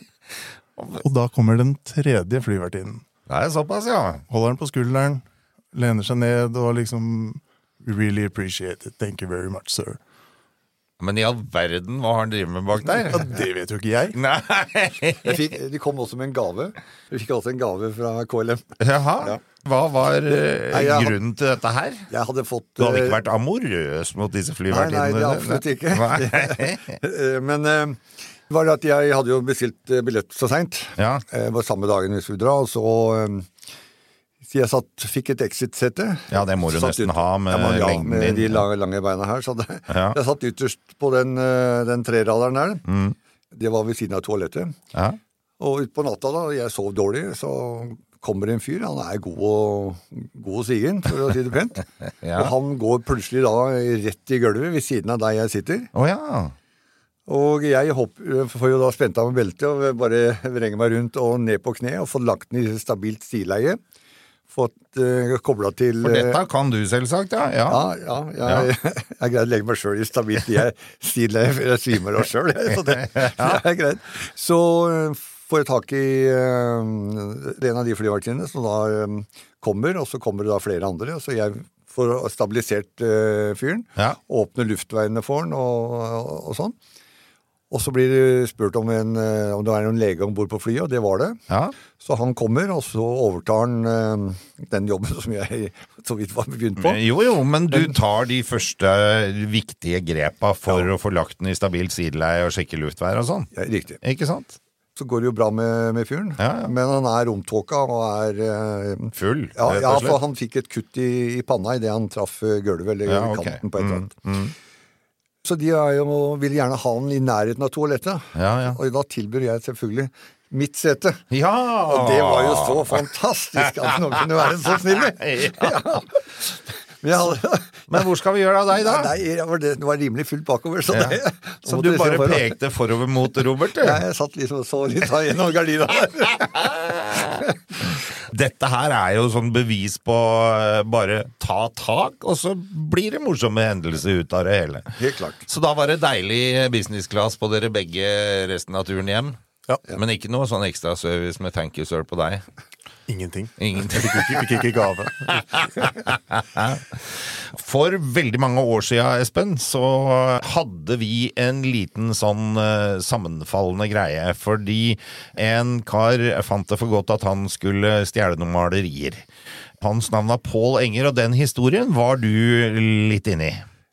og da kommer den tredje flyvertinnen. Det er såpass, ja. Holder den på skulderen, lener seg ned og liksom We really appreciate it. Thank you very much, sir. Men i all verden, hva har han drevet med bak der? Ja, det vet jo ikke jeg. Jeg fikk, de kom også med en gave. Vi fikk også en gave fra KLM. Jaha. Hva var eh, Nei, jeg- grunnen til dette her? Jeg hadde fått Du hadde ikke eh, vært amorøs mot disse Nei, nei, det flyvertinnene? er absolutt Nei. ikke. Eh, Men eh, det var det at jeg hadde jo bestilt eh, billett så seint. Ja. Det var samme dagen vi skulle dra, og så eh, Så ehm, jeg satt, fikk et exit-sete. Ja, det må du Satt nesten ut- ha med ja, men, ja, lengden med din. de lange, lange beina her. Så det, Ja. jeg satt ytterst på den, eh, den treradaren der. Mm. Det var ved siden av toalettet. Ja. Og utpå natta, da, jeg sov dårlig, så kommer en fyr. Han er god og, god og sigen, for å si det pent. Ja. Og han går plutselig da rett i gulvet ved siden av der jeg sitter. Å ja. Og jeg hopper, får jo da spent av meg beltet og bare vrenger meg rundt og ned på kne og fått lagt den i stabilt stileie. Fått uh, kobla til For dette eh, kan du selvsagt, ja. Ja, ja, ja, jeg, jeg greide å legge meg sjøl i stabilt jeg- stileie før jeg svimer av sjøl, så det, det er greit. Så eh, får jeg tak i eh, en av de flyvertinnene som da eh, kommer, og så kommer det da flere andre. Så jeg får stabilisert eh, fyren, åpner luftveiene for han og, og, og sånn. Og så blir det spurt om, en, eh, om det er noen lege om bord på flyet, og det var det. Så han kommer, og så overtar han eh, den jobben som jeg så vidt var begynt på. Jo, jo, men du tar de første viktige grepa for å få lagt den i stabilt sideleie og sjekke luftvær og sånn. Ja, riktig. Ikke sant? Så går det jo bra med, med fyren, men han er romtåka og er eh, Full, Ja, rett og ja, slett. for han fikk et kutt i, i panna idet han traff eh, gulvet eller Ja, ok. kanten på et eller annet. Mm, mm. Så de er jo, vil gjerne ha den i nærheten av toalettet. Og da tilbyr jeg selvfølgelig mitt sete. Og det var jo så fantastisk at noen kunne være så snille! Ja. Men, jeg hadde, Men hvor skal vi gjøre av deg, da? Nei, jeg var det, det var rimelig fullt bakover, så Ja. det Så måtte du jeg se bare for- pekte forover mot Robert, du? Ja, jeg satt liksom og så litt av gjennom gardina der. Dette her er jo sånn bevis på eh, bare ta tak, og så blir det morsomme hendelser ut av det hele. Helt klart. Så da var det deilig business class på dere begge resten av turen hjem. Men ikke noe sånn ekstra service med thank you sir på deg. Ingenting. Ingenting. Jeg fikk ikke, fikk ikke gave. For veldig mange år siden, Espen, så hadde vi en liten sånn eh, sammenfallende greie. Fordi en kar fant det for godt at han skulle stjele noen malerier. Hans navn var Pål Enger, og den historien var du litt inni.